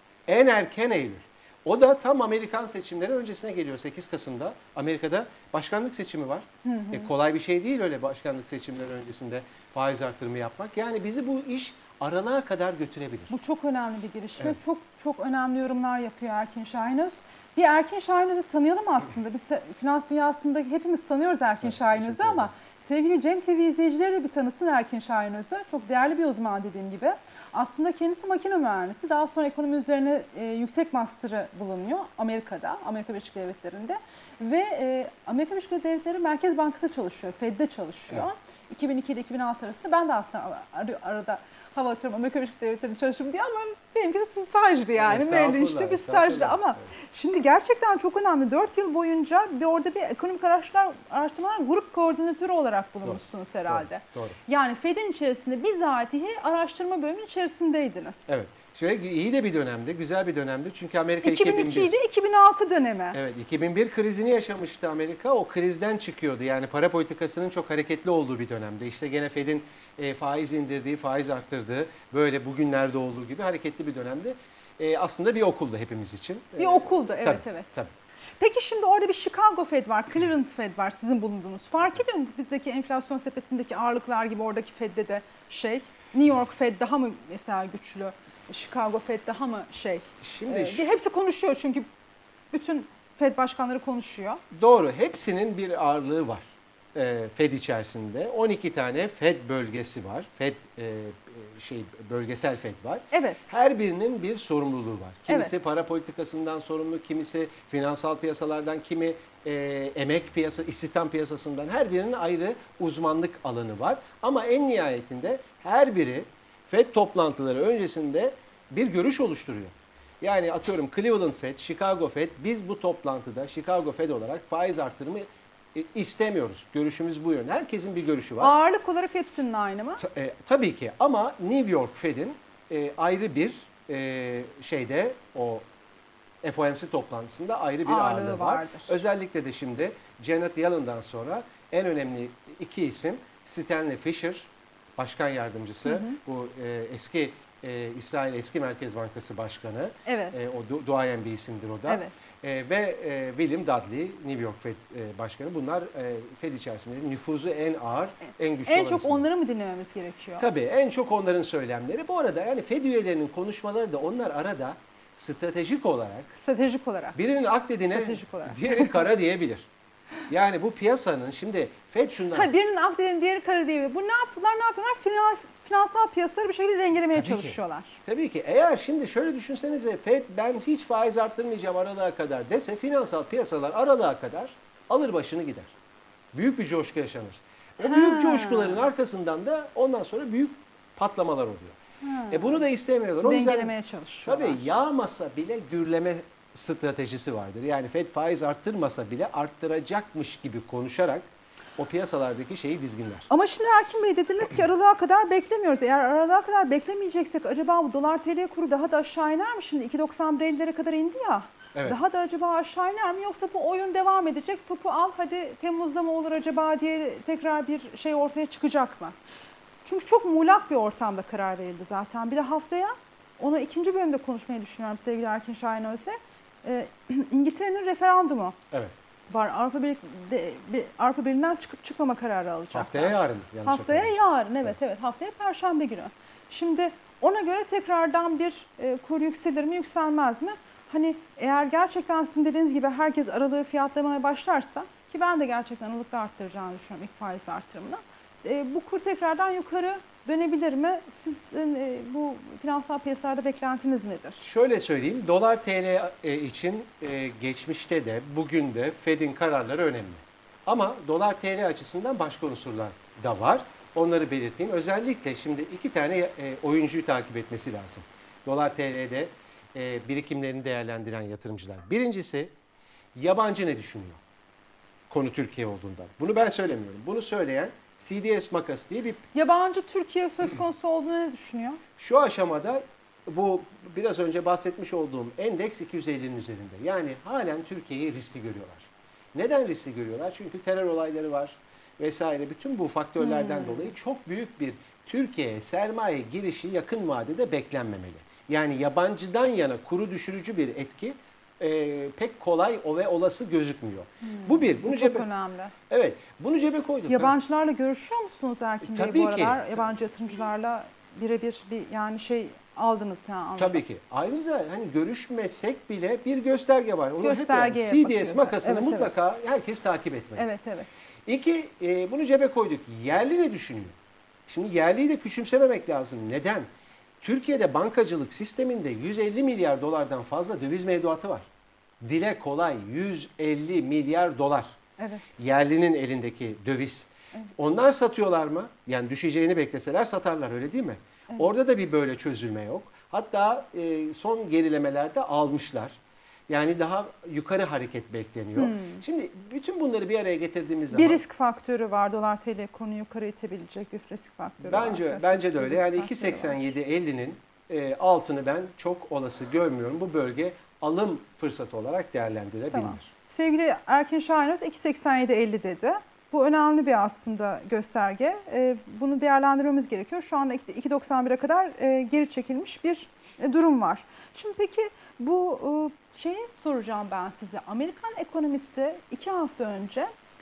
En erken Eylül. O da tam Amerikan seçimleri öncesine geliyor 8 Kasım'da. Amerika'da başkanlık seçimi var. E, kolay bir şey değil öyle başkanlık seçimleri öncesinde faiz artırımı yapmak. Yani bizi bu iş aralığa kadar götürebilir. Bu çok önemli bir gelişme. Evet. Çok çok önemli yorumlar yapıyor Erkin Şahinöz. Bir Erkin Şahinöz'ü tanıyalım aslında. Biz finans dünyasında hepimiz tanıyoruz Erkin Evet, Şahinöz'ü ama Sevgili Cem TV izleyicileri de bir tanısın Erkin Şahinöz'ü. Çok değerli bir uzman dediğim gibi. Aslında kendisi makine mühendisi. Daha sonra ekonomi üzerine e, yüksek master'ı bulunuyor Amerika'da, Amerika Birleşik Devletleri'nde. Ve e, Amerika Birleşik Devletleri Merkez Bankası çalışıyor, Fed'de çalışıyor. 2002 ile 2006 arasında ben de aslında ar- arada hava Birleşik Devletleri'nde çalıştım diye ama benimkisi stajdı yani. Estağfurullah, Mühendislikte bir stajdı ama Evet. Şimdi gerçekten çok önemli. 4 yıl boyunca bir orada bir ekonomik araştırmalar, araştırmalar grup koordinatörü olarak bulunmuşsunuz herhalde. Doğru, doğru. Yani Fed'in içerisinde bizatihi araştırma bölümünün içerisindeydiniz. Evet. Şöyle iyi de bir dönemdi, güzel bir dönemdi. Çünkü Amerika 2002 2001. ile 2006 dönemi. Evet, 2001 krizini yaşamıştı Amerika. O krizden çıkıyordu. Yani para politikasının çok hareketli olduğu bir dönemde. İşte gene Fed'in e, faiz indirdiği, faiz arttırdığı, böyle bugünlerde olduğu gibi hareketli bir dönemde. E, aslında bir okuldu hepimiz için. Bir E, okuldu evet tabii, evet. Tabii. Peki şimdi orada bir Chicago Fed var, Cleveland Fed var sizin bulunduğunuz. Fark ediyor mu bizdeki enflasyon sepetindeki ağırlıklar gibi oradaki Fed'de de şey? New York Fed daha mı mesela güçlü? Chicago Fed daha mı şey? Şimdi Ee, şu- hepsi konuşuyor çünkü bütün Fed başkanları konuşuyor. Doğru. Hepsinin bir ağırlığı var. E, Fed içerisinde 12 tane Fed bölgesi var. Fed e, e, şey bölgesel Fed var. Evet. Her birinin bir sorumluluğu var. Kimisi Evet. para politikasından sorumlu, kimisi finansal piyasalardan, kimi e, emek piyasa, istihdam piyasasından her birinin ayrı uzmanlık alanı var. Ama en nihayetinde her biri FED toplantıları öncesinde bir görüş oluşturuyor. Yani atıyorum Cleveland Fed, Chicago Fed biz bu toplantıda Chicago Fed olarak faiz artırımı istemiyoruz. Görüşümüz bu yönde. Herkesin bir görüşü var. Ağırlık olarak hepsinin aynı mı? Ta- e, tabii ki ama New York Fed'in e, ayrı bir e, şeyde o FOMC toplantısında ayrı bir Ağırlığı ağırlığı, var. vardır. Özellikle de şimdi Janet Yellen'dan sonra en önemli iki isim Stanley Fisher, başkan yardımcısı, bu e, eski e, İsrail eski Merkez Bankası Başkanı. Evet. E, o du- duayen bir isimdir o da. Evet. E, ve e, William Dudley, New York Fed e, Başkanı. Bunlar e, Fed içerisinde nüfuzu en ağır, en güçlü en çok isimler. onları mı dinlememiz gerekiyor? Tabii en çok onların söylemleri. Bu arada yani Fed üyelerinin konuşmaları da onlar arada stratejik olarak Stratejik olarak. birinin ak dediğine diğeri kara diyebilir. Yani bu piyasanın şimdi Fed şundan Ha, birinin Akdeniz'in diğeri kara diye. Bu ne yaptılar ne yapıyorlar? Finan, finansal piyasaları bir şekilde dengelemeye Tabii ki. çalışıyorlar. Tabii ki eğer şimdi şöyle düşünsenize Fed ben hiç faiz arttırmayacağım aralığa kadar dese finansal piyasalar aralığa kadar alır başını gider. Büyük bir coşku yaşanır. O Ha. büyük coşkuların arkasından da ondan sonra büyük patlamalar oluyor. E bunu da istemiyorlar. O yüzden Dengelemeye çalışıyorlar. Tabii yağmasa bile gürleme stratejisi vardır. Yani Fed faiz arttırmasa bile arttıracakmış gibi konuşarak o piyasalardaki şeyi dizginler. Ama şimdi Erkin Bey dediniz ki aralığa kadar beklemiyoruz. Eğer aralığa kadar beklemeyeceksek acaba bu dolar TL kuru daha da aşağı iner mi? Şimdi 2.91'lere kadar indi ya. Evet. Daha da acaba aşağı iner mi yoksa bu oyun devam edecek? Topu al hadi Temmuz'da mı olur acaba diye tekrar bir şey ortaya çıkacak mı? Çünkü çok muğlak bir ortamda karar verildi zaten. Bir de haftaya onu ikinci bölümde konuşmayı düşünüyorum sevgili Erkin Şahinöz'le. Ee, İngiltere'nin referandumu Evet. Var. Avrupa de- bir- Avrupa Birliği'nden çıkıp çıkmama kararı alacaklar. Haftaya yarın. yanlış Haftaya hatırlamıyorsam. yarın evet evet haftaya perşembe günü. Şimdi ona göre tekrardan bir e, kur yükselir mi yükselmez mi? Hani eğer gerçekten sizin dediğiniz gibi herkes aralığı fiyatlamaya başlarsa ki ben de gerçekten aralıkta arttıracağını düşünüyorum ilk faiz artırımını. E, bu kur tekrardan yukarı dönebilir mi? Sizin e, bu finansal piyasalarda beklentiniz nedir? Şöyle söyleyeyim, dolar TL e, için e, geçmişte de bugün de Fed'in kararları önemli. Ama dolar TL açısından başka unsurlar da var. Onları belirteyim. Özellikle şimdi iki tane e, oyuncuyu takip etmesi lazım. Dolar TL'de e, birikimlerini değerlendiren yatırımcılar. Birincisi yabancı ne düşünüyor? Konu Türkiye olduğundan. Bunu ben söylemiyorum. Bunu söyleyen CDS Makas diye bir Yabancı Türkiye söz konusu olduğunu ne düşünüyor? Şu aşamada bu biraz önce bahsetmiş olduğum endeks 250'nin üzerinde. Yani halen Türkiye'yi riskli görüyorlar. Neden riskli görüyorlar? Çünkü terör olayları var vesaire. Bütün bu faktörlerden dolayı çok büyük bir Türkiye'ye sermaye girişi yakın vadede beklenmemeli. Yani yabancıdan yana kuru düşürücü bir etki e, pek kolay o ve olası gözükmüyor. Bu bir. Bunu Bu çok cebe, önemli. evet, bunu cebe koyduk. Yabancılarla görüşüyor musunuz Erkin Bey Tabii bu ki. aralar? Yabancı yatırımcılarla birebir bir yani şey aldınız yani anladım. Tabii ki. Ayrıca hani görüşmesek bile bir gösterge var. Onu Göstergeye hep yani. CDS makasını Evet, evet. mutlaka herkes takip etmeli. Evet evet. İki, e, bunu cebe koyduk. Yerli ne düşünüyor? Şimdi yerliyi de küçümsememek lazım. Neden? Türkiye'de bankacılık sisteminde 150 milyar dolardan fazla döviz mevduatı var. Dile kolay 150 milyar dolar. Evet. Yerlinin elindeki döviz. Onlar satıyorlar mı? Yani düşeceğini bekleseler satarlar öyle değil mi? Orada da bir böyle çözülme yok. Hatta e, son gerilemelerde almışlar. Yani daha yukarı hareket bekleniyor. Şimdi bütün bunları bir araya getirdiğimiz zaman Hmm. Bir risk faktörü var. Dolar TL kurunu yukarı itebilecek bir risk faktörü var. bence Evet, bence de öyle. Yani faktörü var. 2.87-50'nin e, altını ben çok olası görmüyorum. Bu bölge alım fırsatı olarak değerlendirilebilir. Tamam. Sevgili Erkin Şahinöz 2.87.50 dedi. Bu önemli bir aslında gösterge. Ee, bunu değerlendirmemiz gerekiyor. Şu anda 2.91'e kadar e, geri çekilmiş bir e, durum var. Şimdi peki bu e, şeyi soracağım ben size. Amerikan ekonomisi iki hafta önce